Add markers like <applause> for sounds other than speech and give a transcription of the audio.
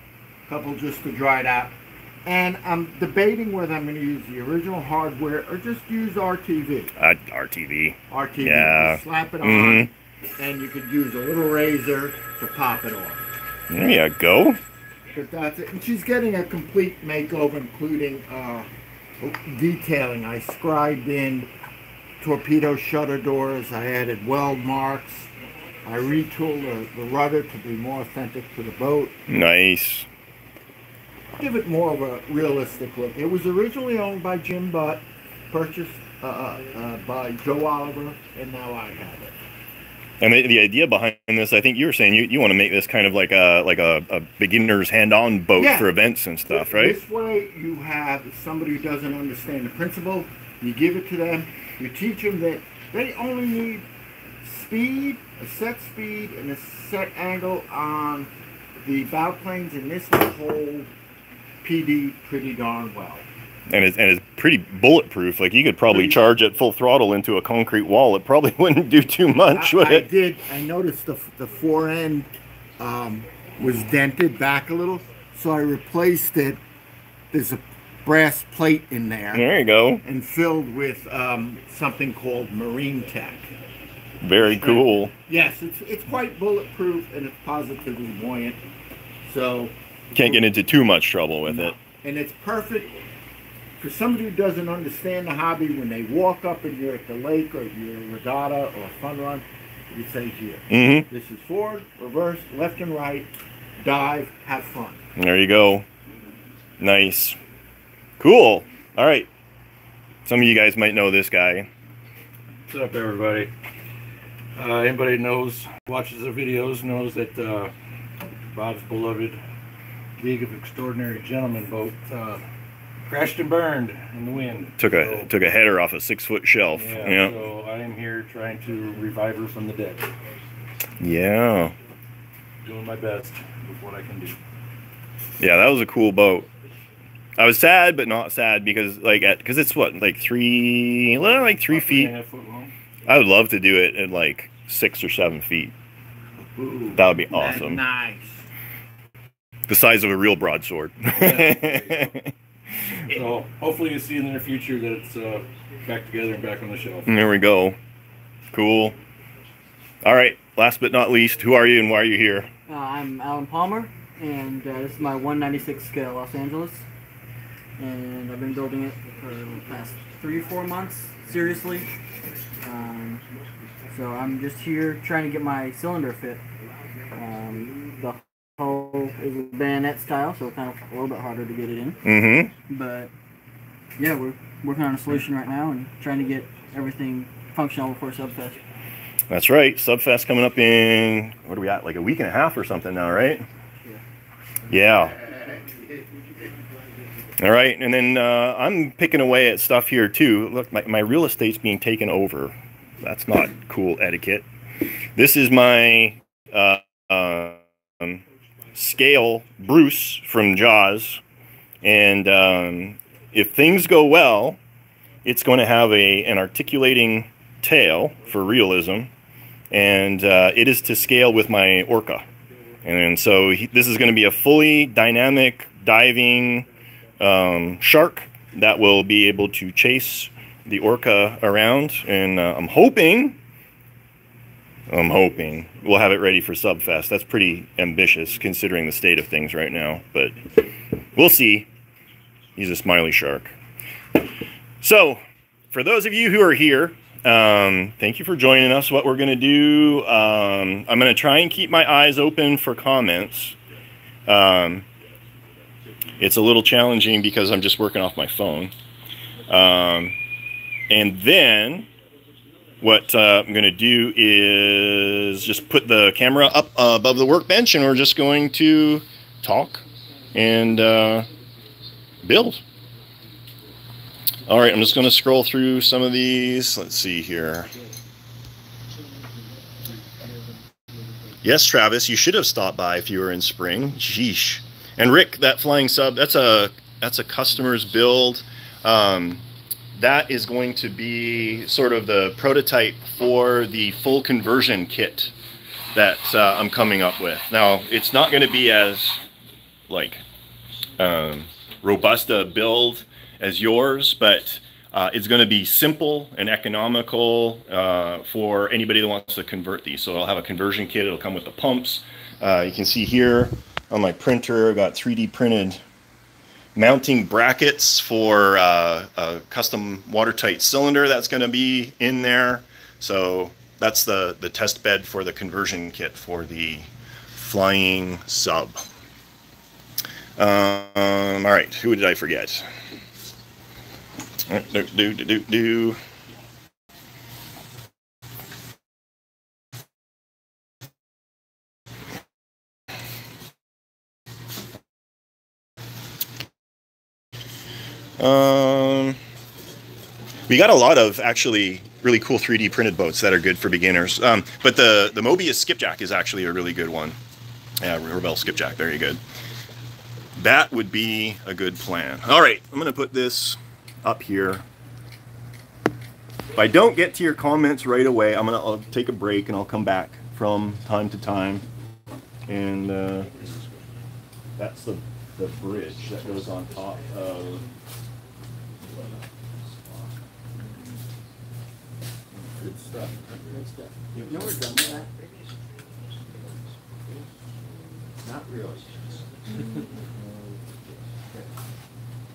a couple just to dry it out. And I'm debating whether I'm going to use the original hardware or just use RTV. Uh, RTV. RTV. Yeah. Just slap it on. Mm -hmm and you could use a little razor to pop it off. There you go. But that's it. And she's getting a complete makeover, including uh, detailing. I scribed in torpedo shutter doors. I added weld marks. I retooled the, the rudder to be more authentic to the boat. Nice. Give it more of a realistic look. It was originally owned by Jim Butt, purchased uh, uh, uh by Joe Oliver, and now I have it. And the, the, idea behind this, I think you were saying you, you want to make this kind of like a like a, a beginner's hand-on boat yeah. for events and stuff, right? This way, you have somebody who doesn't understand the principle. You give it to them. You teach them that they only need speed, a set speed, and a set angle on the bow planes, and this will hold PD pretty darn well and it's, and it's pretty bulletproof. Like you could probably charge at full throttle into a concrete wall. It probably <laughs> wouldn't do too much. I, I it? did. I noticed the the fore end um, was dented back a little, so I replaced it. There's a brass plate in there There you go. and filled with um, something called Marine-Tex. Very cool. Yes, it's it's quite bulletproof and it's positively buoyant. So, Can't get into too much trouble with it. and it's perfect for somebody who doesn't understand the hobby. When they walk up and you're at the lake or you're a regatta or a fun run, you say here, Mm-hmm. this is forward, reverse, left and right, dive, have fun. There you go. Nice. Cool. All right. Some of you guys might know this guy. What's up, everybody? Uh, anybody knows, watches the videos, knows that uh, Bob's beloved League of Extraordinary Gentlemen boat uh, crashed and burned in the wind. Took a So, took a header off a six foot shelf. yeah, Yeah. so I am here trying to revive her from the dead. Yeah. Doing my best with what I can do. Yeah, that was a cool boat. I was sad, but not sad because like at because it's what like three, well, like three feet. half foot long. I would love to do it at like six or seven feet. Ooh, That would be awesome. Nice. The size of a real broadsword. <laughs> So hopefully you see in the near future that it's uh, back together and back on the shelf. there we go. Cool. All right. Last but not least, who are you and why are you here? Uh, I'm Alan Palmer, and uh, this is my 196 scale Los Angeles. And I've been building it for the past three or four months, seriously. Um, so I'm just here trying to get my cylinder fit. Um, the hull is a bayonet style, so kind of a little bit harder to get it in. Mm-hmm. But yeah, we're working on a solution right now and trying to get everything functional before Subfest. That's right. Subfest coming up in what are we at? Like a week and a half or something now, right? Yeah. All right, and then uh, I'm picking away at stuff here too. Look, my, my real estate's being taken over. That's not cool etiquette. This is my uh, um, scale Bruce from Jaws, and um, if things go well, it's going to have a an articulating tail for realism, and uh, it is to scale with my orca. And so he, this is going to be a fully dynamic diving um, shark that will be able to chase the orca around. And uh, I'm hoping, I'm hoping we'll have it ready for Subfest. That's pretty ambitious considering the state of things right now, but we'll see. He's a smiley shark. So, for those of you who are here, um, thank you for joining us. What we're going to do, um, I'm going to try and keep my eyes open for comments. Um, it's a little challenging because I'm just working off my phone. Um, and then what uh, I'm going to do is just put the camera up above the workbench and we're just going to talk and uh, build. All right, I'm just going to scroll through some of these. Let's see here. Yes, Travis, you should have stopped by if you were in spring. Sheesh. And Rick, that flying sub, that's a that's a customer's build. Um, that is going to be sort of the prototype for the full conversion kit that uh, I'm coming up with. Now, it's not going to be as like um, robust a build as yours, but uh, it's going to be simple and economical uh, for anybody that wants to convert these. So I'll have a conversion kit. It'll come with the pumps. Uh, you can see here on my printer, I've got 3D printed mounting brackets for uh, a custom watertight cylinder that's going to be in there. So that's the, the test bed for the conversion kit for the flying sub. Um, all right, who did I forget? Do, do, do, do, do. We got a lot of actually really cool 3D printed boats that are good for beginners. Um, but the the Mobius skipjack is actually a really good one. Yeah, Rebel skipjack, very good. That would be a good plan. All right, I'm gonna put this up here. If I don't get to your comments right away, I'm gonna I'll take a break and I'll come back from time to time. And uh, that's the the bridge that goes on top of. Good stuff. Good stuff. You know where done with that? Not really. <laughs>